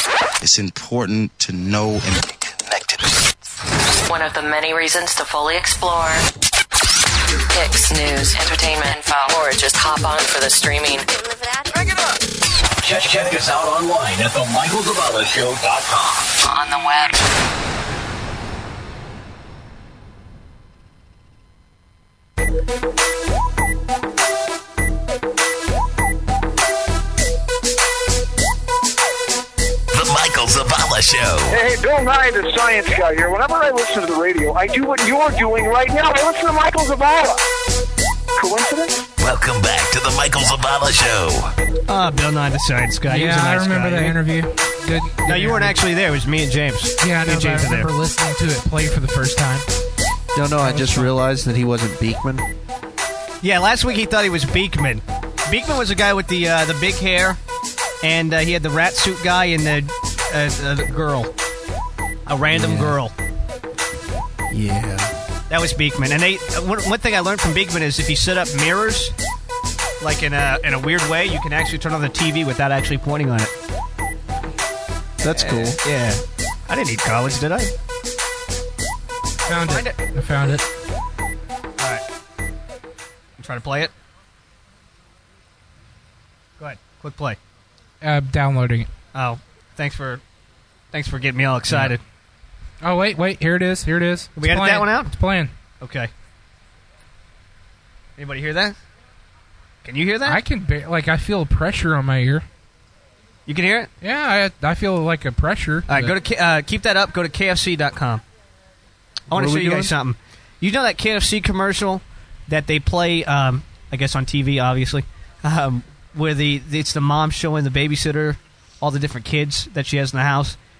It's important to know and be connected. One of the many reasons to fully explore. Picks, news, entertainment, info, or just hop on for the streaming. Check, check us out online at themichaelzavalashow.com. On the web. The Michael Zavala Show. Hey, hey, Bill Nye, the science guy here. Whenever I listen to the radio, I do what you're doing right now. I listen to Michael Zavala. Coincidence? Welcome back to the Michael Zavala Show. Ah, Bill Nye the Science Guy. He was Yeah, a I nice remember guy. that interview. Good, No, you weren't actually there. It was me and James. Yeah, me no, and but I James were remember there. listening to it play for the first time. No, no, I just realized that he wasn't Beekman. Yeah, last week he thought he was Beekman. Beekman was a guy with the uh, the big hair, and uh, he had the rat suit guy and the uh, uh, the girl, a random girl. Yeah. That was Beekman. And they uh, one, one thing I learned from Beekman is if you set up mirrors, like in a in a weird way, you can actually turn on the TV without actually pointing on it. That's cool. Yeah, I didn't need college, did I? Found Find it. it. I found it. All right. You trying to play it? Go ahead. Click play. Uh, downloading it. Oh, thanks for thanks for getting me all excited. Oh wait, wait. Here it is. Here it is. we It's edit that playing. one out? It's playing. Okay. Anybody hear that? Can you hear that? I can ba- like I feel pressure on my ear. you can hear it? Yeah, I, I feel like a pressure. All right, go to K- uh, keep that up. Go to kfc.com. I What want to are show we you doing? guys something. You know that KFC commercial that they play, um, I guess on TV, obviously, um, where the it's the mom showing the babysitter all the different kids that she has in the house.